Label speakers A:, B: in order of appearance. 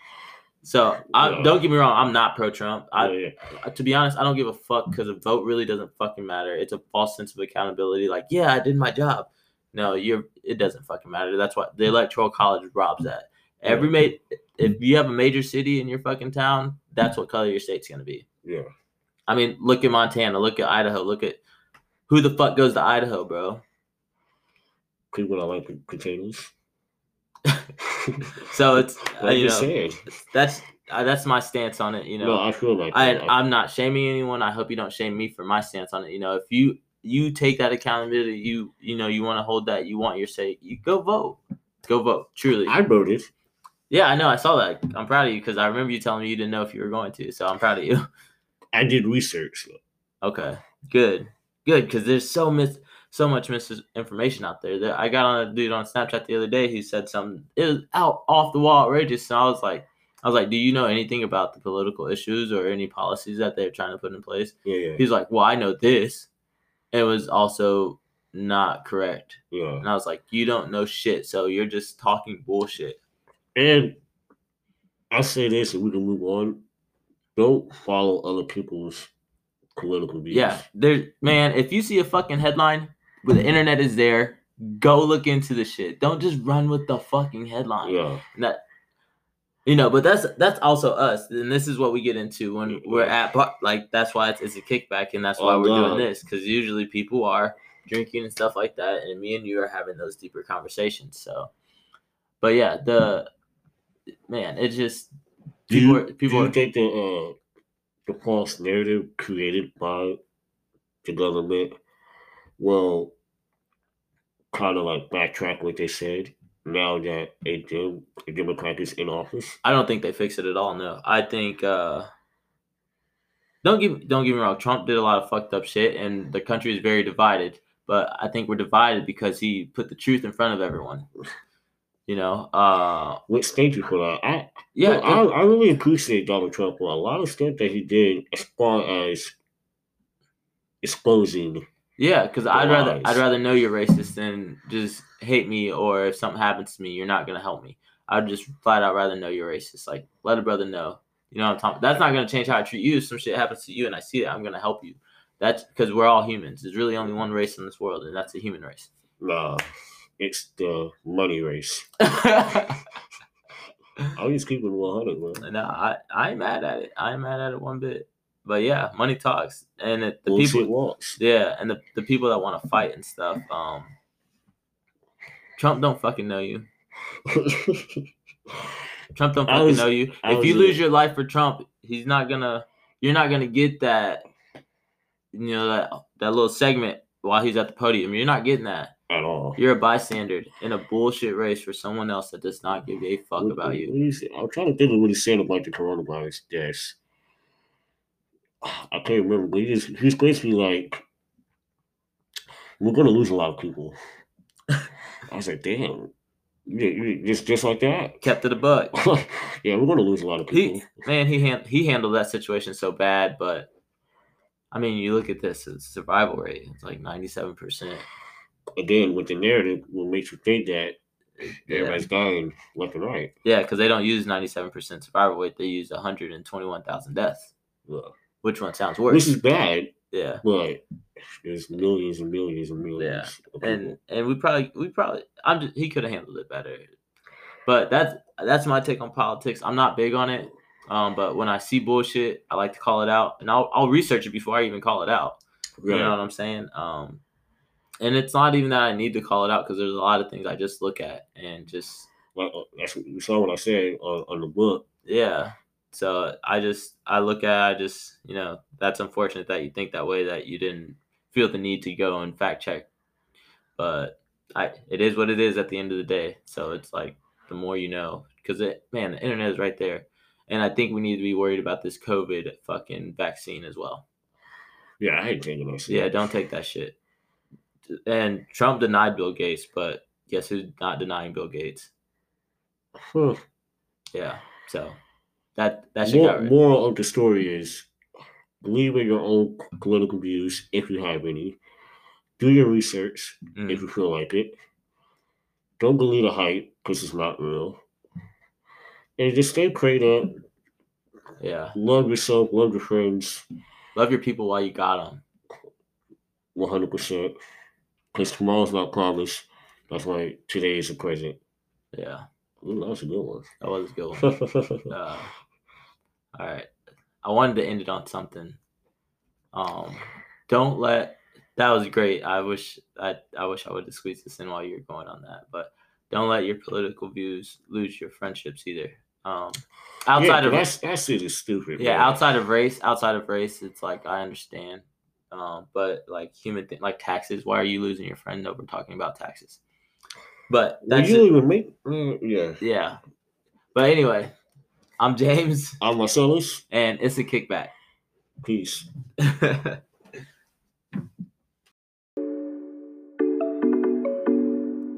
A: So I,
B: Yeah.
A: don't get me wrong, I'm not pro Trump. I,
B: yeah, yeah.
A: Uh, to be honest, I don't give a fuck because a vote really doesn't fucking matter. It's a false sense of accountability. Like, yeah, I did my job. No, you're. It doesn't fucking matter. That's why the electoral college robs that. Every ma- if you have a major city in your fucking town, that's what color your state's gonna be.
B: yeah.
A: I mean, look at Montana, look at Idaho, look at who the fuck goes to Idaho, bro.
B: People don't like con- containers.
A: So it's uh,
B: like
A: you
B: you
A: know
B: said.
A: that's uh, that's my stance on it. You know,
B: no, I feel like
A: I,
B: that.
A: I'm not shaming anyone. I hope you don't shame me for my stance on it. You know, if you you take that accountability, you you know you want to hold that, you want your say, you go vote, go vote. Truly,
B: I wrote it.
A: yeah, I know. I saw that. I'm proud of you because I remember you telling me you didn't know if you were going to. So I'm proud of you.
B: I did research.
A: Okay, good, good. Because there's so mis so much misinformation out there. That I got on a dude on Snapchat the other day who said something. It was out off the wall outrageous, and I was like, I was like, "Do you know anything about the political issues or any policies that they're trying to put in place?"
B: Yeah, yeah,
A: He's like, "Well, I know this." It was also not correct,
B: yeah.
A: and I was like, "You don't know shit, so you're just talking bullshit."
B: And I say this, and we can move on. Don't follow other people's political views.
A: Yeah, there, man. If you see a fucking headline, where the internet is there, go look into the shit. Don't just run with the fucking headline.
B: yeah,
A: And that you know but that's that's also us and this is what we get into when we're at bar- like that's why it's, it's a kickback and that's why
B: Oh,
A: we're
B: God.
A: doing this because usually people are drinking and stuff like that and me and you are having those deeper conversations so but yeah the man it just
B: Do
A: people
B: you,
A: are, people
B: do
A: are,
B: you think the uh, the false narrative created by the government will kind of like backtrack what they said now that a, dem- a Democrat is in office?
A: i don't think they fix it at all no i think uh don't give don't get me wrong trump did a lot of fucked up shit and the country is very divided but i think we're divided because he put the truth in front of everyone you know uh
B: Which thank you for that. I
A: Yeah,
B: no, I, I really appreciate Donald Trump for a lot of stuff that he did as far as exposing.
A: yeah, because I'd rather
B: lies.
A: I'd rather know you're racist than just hate me or if something happens to me, you're not gonna help me. I'd just flat out rather know you're racist. Like let a brother know. You know what I'm talking. That's not gonna change how I treat you. If some shit happens to you and I see that, I'm gonna help you. That's because we're all humans. There's really only one race in this world, and that's the human race.
B: Nah, it's the money race.
A: no,
B: I'll just keep it 100, man.
A: uh, I I ain't mad at it. I ain't mad at it one bit. But yeah, money talks, and it, the
B: Bullshit
A: people
B: walks.
A: Yeah, and the, the people that want to fight and stuff. Um, Trump don't fucking know you. Trump don't
B: I
A: fucking
B: was-
A: know you.
B: I
A: If you
B: was, uh,
A: lose your life for Trump, he's not gonna. You're not gonna get that. You know that that little segment while he's at the podium. You're not getting that.
B: At all.
A: You're a bystander in a bullshit race for someone else that does not give a fuck
B: What-
A: about you.
B: what is it? I'm trying to think of what he said about the coronavirus deaths. I can't remember, but he just, he's basically like, we're going to lose a lot of people. I was like, damn. Yeah, you- just, just like that.
A: Kept it a buck.
B: yeah, we're going to lose a lot of people.
A: He man, he han- he handled that situation so bad, but. I mean, you look at this, it's survival rate. It's like 97%.
B: Again, with the narrative, will make you think that
A: Yeah.
B: everybody's dying left and right.
A: Yeah, because they don't use 97% survival rate. They use 121,000 deaths.
B: Well,
A: Which one sounds
B: Which
A: worse?
B: is bad,
A: Yeah.
B: but there's millions and millions and millions of people.
A: And and we probably we probably I'm just, he could have handled it better. But that's that's my take on politics. I'm not big on it. Um, but when I see bullshit, I like to call it out and I'll I'll research it before I even call it out.
B: Right.
A: You know what I'm saying? Um and it's not even that I need to call it out because there's a lot of things I just look at and just
B: Like, uh, that's what you saw what I said on, on the book.
A: yeah so i just i look at i just you know that's unfortunate that you think that way that you didn't feel the need to go and fact check but i it is what it is at the end of the day so it's like the more you know because it man the internet is right there and i think we need to be worried about this covid fucking vaccine as well
B: Yeah, I ain't taking that shit.
A: yeah don't take that shit and trump denied bill gates but guess who's not denying bill gates
B: Huh.
A: yeah so that that should
B: Mor-
A: cover it.
B: moral of the story is believe in your own political views if you have any. Do your research
A: Mm.
B: if you feel like it. Don't believe the hype because it's not real. And just stay prayed up.
A: yeah
B: Love yourself, love your friends
A: love your people while you got them
B: 100%. Because tomorrow's not promised. That's why today is the present.
A: Yeah,
B: Ooh, that was a good
A: that was a good one.
B: one.
A: Uh, all right, I wanted to end it on something. Um, don't let that was great. I wish I I wish I would have squeezed this in while you were going on that, but don't let your political views lose your friendships either. Um, outside
B: yeah,
A: of
B: that's that shit is stupid.
A: yeah
B: man.
A: outside of race outside of race it's like i understand um, but like human thing like taxes why are you losing your friend over talking about taxes but
B: Will
A: that's
B: you
A: it.
B: even make? Uh, yeah,
A: yeah but anyway i'm james
B: I'm Marcellus.
A: and it's a kickback
B: Peace.